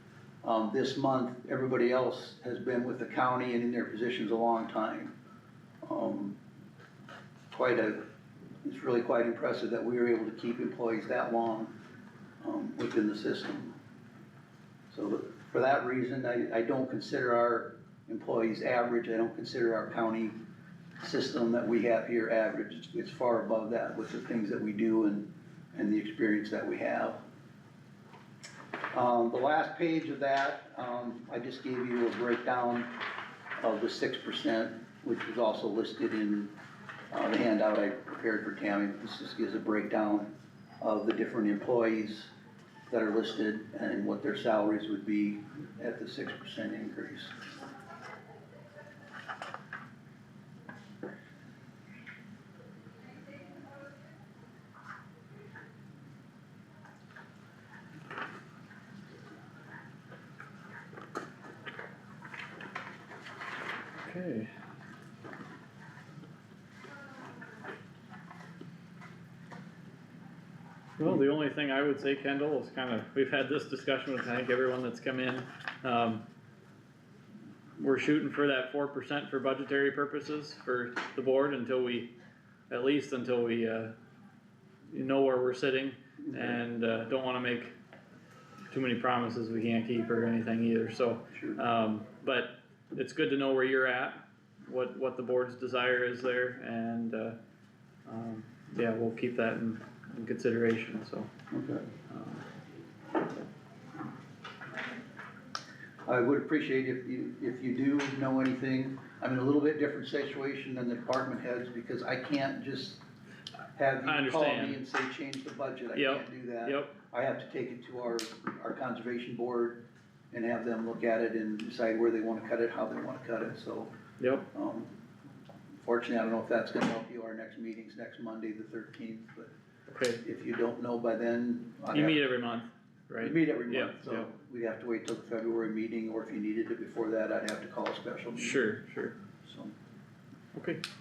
Um, this month, everybody else has been with the county and in their positions a long time. Um, quite a, it's really quite impressive that we were able to keep employees that long, um, within the system. So for that reason, I, I don't consider our employees average, I don't consider our county system that we have here average. It's- It's far above that with the things that we do and, and the experience that we have. Um, the last page of that, um, I just gave you a breakdown of the six percent, which was also listed in, uh, the handout I prepared for Tammy. This just gives a breakdown of the different employees that are listed and what their salaries would be at the six percent increase. Okay. Well, the only thing I would say, Kendall, is kinda, we've had this discussion with, I think, everyone that's come in, um. We're shooting for that four percent for budgetary purposes for the board until we, at least until we, uh. You know where we're sitting and, uh, don't wanna make too many promises we can't keep or anything either, so. Sure. Um, but it's good to know where you're at, what, what the board's desire is there, and, uh, um, yeah, we'll keep that in, in consideration, so. Okay. um, I would appreciate if you, if you do know anything, I'm in a little bit different situation than the department heads, because I can't just have I you call understand. me and say, change the budget, I Yep, can't do that. Yep, I have to take it to our, our conservation board and have them look at it and decide where they wanna cut it, how they wanna cut it, so, yep, um, fortunately, I don't know if that's gonna help you, our next meeting's next Monday, the thirteenth, but okay. if you don't know by then. I'd You have- meet every month, We right? meet every Yeah, month, yeah. so we'd have to wait till the February meeting, or if you needed it before that, I'd have to call a special meeting. Sure, sure. So, Okay,